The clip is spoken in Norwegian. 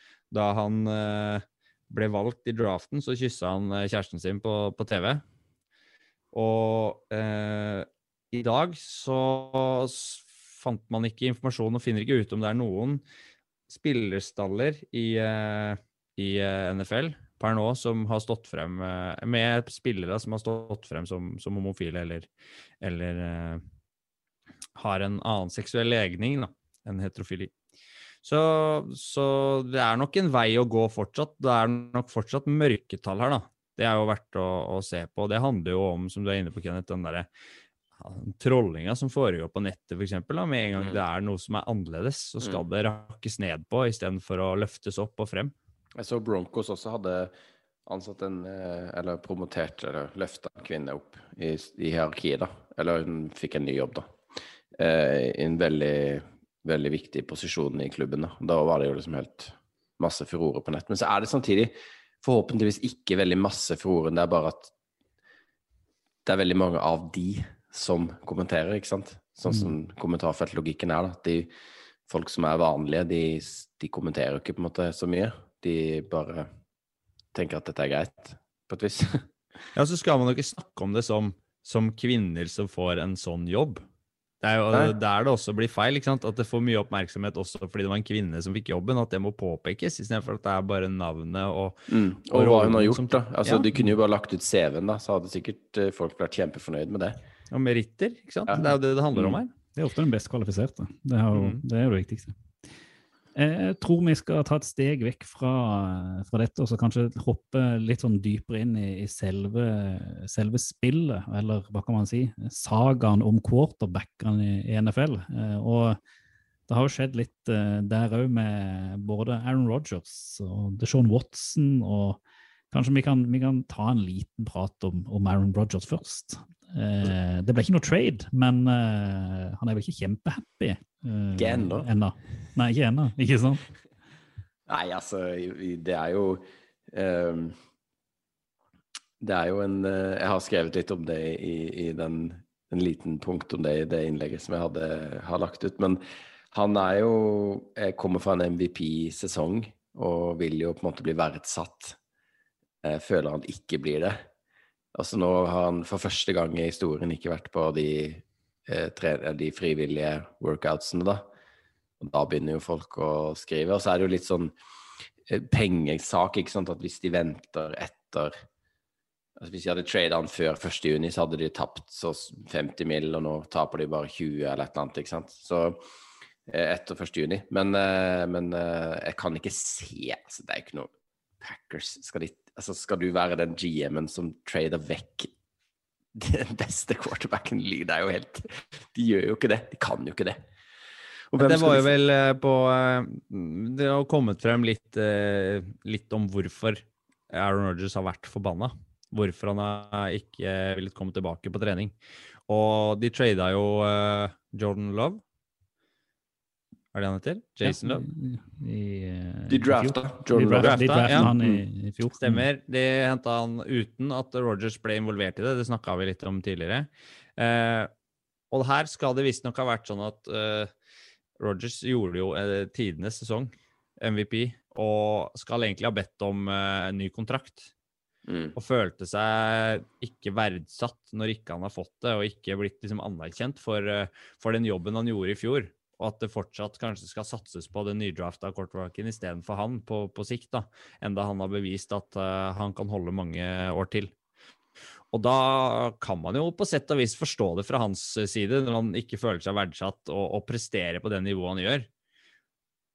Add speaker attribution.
Speaker 1: Da han eh, ble valgt i draften, så kyssa han eh, kjæresten sin på, på TV. Og eh, i dag så fant man ikke informasjon og finner ikke ut om det er noen spillerstaller i, eh, i eh, NFL per nå som har stått frem eh, med spillere som har stått frem som, som homofile eller, eller eh, har en annen seksuell legning da, enn heterofili. Så, så det er nok en vei å gå fortsatt. Det er nok fortsatt mørketall her, da. Det er jo verdt å, å se på. Det handler jo om, som du er inne på, Kenneth, den derre trollinga som foregår på nettet, eksempel, med en gang
Speaker 2: Mm.
Speaker 1: det er noe som er annerledes, så skal
Speaker 2: Mm.
Speaker 1: det rakkes ned på istedenfor å løftes opp og frem.
Speaker 2: Jeg så Broncos også hadde ansatt en eh, Eller promotert eller løfta en kvinne opp i, i hierarkiet, da. Eller hun fikk en ny jobb, da. Eh, en veldig, veldig viktig posisjon i klubben. Da, da var det jo liksom helt masse furore på nett. Men så er det samtidig forhåpentligvis ikke veldig masse furore. Det er bare at det er veldig mange av de som kommenterer, ikke sant. Sånn som kommentarfeltlogikken er, da. De folk som er vanlige, de, de kommenterer ikke på en måte så mye. De bare tenker at dette er greit, på et vis.
Speaker 1: Ja, så skal man jo ikke snakke om det som, som kvinner som får en sånn jobb. Det er jo
Speaker 2: Nei.
Speaker 1: der det også blir feil, ikke sant? at det får mye oppmerksomhet også fordi det var en kvinne som fikk jobben, at det må påpekes, istedenfor at det er bare navnet og
Speaker 2: Mm.
Speaker 1: Og
Speaker 2: Og hva hun har gjort,
Speaker 1: som-
Speaker 2: da. Altså,
Speaker 1: Ja.
Speaker 2: De kunne jo bare lagt ut CV-en, da, så hadde sikkert eh, folk vært kjempefornøyd med det.
Speaker 1: og meritter. ikke sant?
Speaker 2: Ja.
Speaker 1: Det er jo det det handler om
Speaker 2: Mm.
Speaker 1: her.
Speaker 3: Det er ofte den best kvalifiserte. Det er jo
Speaker 1: Mhm.
Speaker 3: det, er jo det viktigste. Jeg tror vi skal ta et steg vekk fra, fra dette og så kanskje hoppe litt sånn dypere inn i, i selve, selve spillet, eller hva kan man si, sagaen om quarterbackene i, i NFL. Eh, Og det har jo skjedd litt eh, der òg med både Aaron Rodgers og Deshaun Watson, og kanskje vi kan, vi kan ta en liten prat om, om Aaron Rodgers først. Eh, det ble ikke noe trade, men eh, han er vel ikke kjempehappy eh,
Speaker 2: Ikke ennå.
Speaker 3: Nei, ikke ennå, ikke sant?
Speaker 2: Nei, altså, det er jo um, Det er jo en eh, Jeg har skrevet litt om det i, i den en liten punkt om det i det innlegget som jeg hadde, har lagt ut. Men han er jo jeg Kommer fra en MVP-sesong og vil jo på en måte bli verdsatt. Jeg føler han ikke blir det. Altså Nå har han for første gang i historien ikke vært på de, eh, de frivillige workoutsene, da. Og da begynner jo folk å skrive. Og så er det jo litt sånn eh, pengesak, ikke sant, at hvis de venter etter altså Hvis de hadde trada han før 1. juni, så hadde de tapt så 50 mill., og nå taper de bare 20 eller et eller annet, ikke sant. Så eh, etter 1. juni. Men, eh, men eh, jeg kan ikke se altså Det er ikke noe Packers skal, de, altså skal du være den GM-en som trader vekk den beste quarterbacken. Det er jo helt De gjør jo ikke det. De kan jo ikke det.
Speaker 1: Det var jo vel eh, på eh, Det har kommet frem litt, eh, litt om hvorfor Aaron Rodgers har vært forbanna. Hvorfor han har ikke villet komme tilbake på trening. Og de trada jo Jordan Love. Er det han heter? Jason Love?
Speaker 3: Eh,
Speaker 2: De drafta. Jordan
Speaker 3: de
Speaker 2: Love.
Speaker 3: de
Speaker 1: Drafta, ja.
Speaker 3: han i, i fjor.
Speaker 1: Stemmer. De henta han uten at Rogers ble involvert i det. Det snakka vi litt om tidligere. Eh, og her skal det visstnok ha vært sånn at eh, Rogers gjorde jo eh, tidenes sesong, MVP, og skal egentlig ha bedt om eh, en ny kontrakt.
Speaker 2: Mm.
Speaker 1: Og følte seg ikke verdsatt når ikke han har fått det, og ikke blitt liksom anerkjent for, eh, for den jobben han gjorde i fjor. Og at det fortsatt kanskje skal satses på den nydrafta quarterbacken istedenfor han på, på sikt, da, enda han har bevist at uh, han kan holde mange år til. Og da kan man jo på sett og vis forstå det fra hans side, når han ikke føler seg verdsatt og, og presterer på det nivået han gjør.